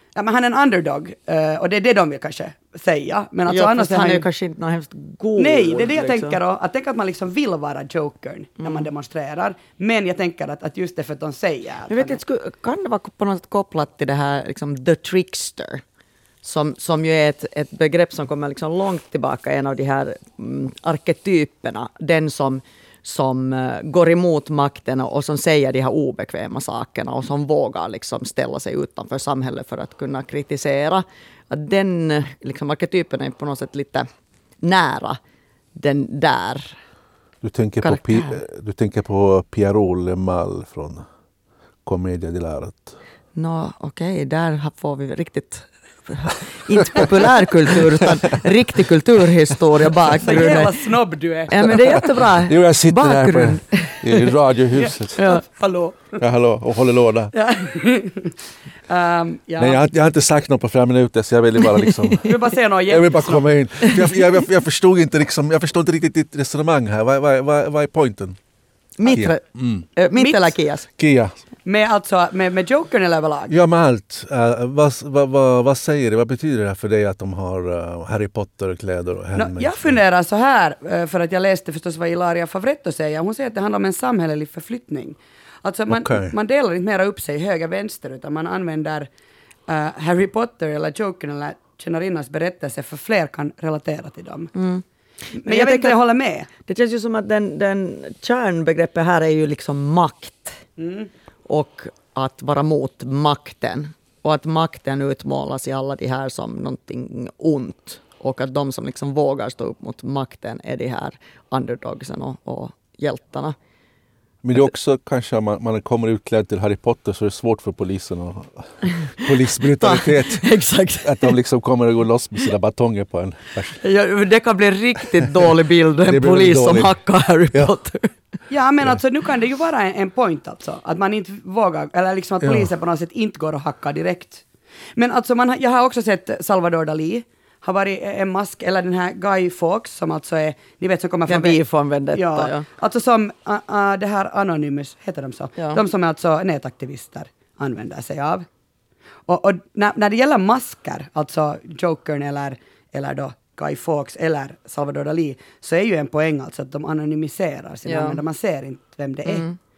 ja men han är en underdog, eh, och det är det de vill kanske säga. Men alltså ja, annars fast är han han ju kanske inte någon hemskt god. Nej, det är det jag liksom. tänker då. Att tänk att man liksom vill vara jokern när Mm. man demonstrerar. Men jag tänker att, att just det för att de säger att Jag vet han är- inte, kan det vara på något sätt kopplat till det här liksom, the trickster? Som, som ju är ett, ett begrepp som kommer liksom långt tillbaka, en av de här mm, arketyperna. Den som, som eh, går emot makten och, som säger de här obekväma sakerna och som vågar liksom ställa sig utanför samhället för att kunna kritisera. Att den liksom, arketypen är på något sätt lite nära den där. Du tänker, på, Pi, du tänker på Pierrot Lemal från Commedia dell'arte. Nå, okej, där får vi riktigt inte populärkultur utan riktig kulturhistoria, Så jävla snobb du är. Ja, men det är jättebra. Jo, jag sitter Bakgrund. på, i radiohuset. Ja. Hallå. Ja, hallå, och håller låda. Ja. Ehm, ja. Nej, jag, har- jag har inte sagt något på flera minuter så jag ville bara liksom... Du vill bara säga något Jag vill bara komma in. Jag, jag, jag, jag, förstod inte liksom, jag förstod inte riktigt ditt resonemang här. Vad, vad, vad, vad är poängen? Mitt, Kia. Mm. äh, mitt eller Kias? Kia, Med, alltså, med, med jokern eller överlag? ja med allt. Uh, vad, vad, vad, vad säger det? Vad betyder det för dig att de har uh, Harry Potter-kläder och helmet? jag funderar så här, för att jag läste förstås vad Ilaria Favretto säger. Hon säger att det handlar om en samhällelig förflyttning. Alltså man, Okej. man delar inte mera upp sig höger-vänster, utan man använder eh, Harry Potter eller Jokern eller tjänarinnans berättelse för fler kan relatera till dem. Men, jag, jag vet inte, håller med. Det känns ju som att den, den kärnbegreppet här är ju liksom makt. Och att vara mot makten. Och att makten utmålas i alla de här som någonting ont. Och att de som liksom vågar stå upp mot makten är de här underdogsen och, och hjältarna. Men det är också kanske om man, man kommer utklädd till Harry Potter så är det svårt för polisen och polisbrutalitet. Exakt. att de liksom kommer att gå loss med sina batonger på en. Ja, det kan bli riktigt dålig bild. En polis som hackar Harry Ja. Potter. Ja, men alltså nu kan det ju vara en, en point alltså. Att man inte vågar, eller liksom att Ja. polisen på något sätt inte går och hackar direkt. Men alltså man, jag har också sett Salvador Dalí, har varit en mask, eller den här Guy Fawkes som alltså är, ni vet som kommer från... vi från Vendetta, Ja, ja. alltså som uh, uh, det här Anonymous, heter de så? Ja. De som är alltså nätaktivister använder sig av. Och, och när, när det gäller masker, alltså Jokern eller, eller då Guy Fawkes eller Salvador Dalí, så är ju en poäng alltså att de anonymiserar sina Ja. användare. Man ser inte vem det är. Mm.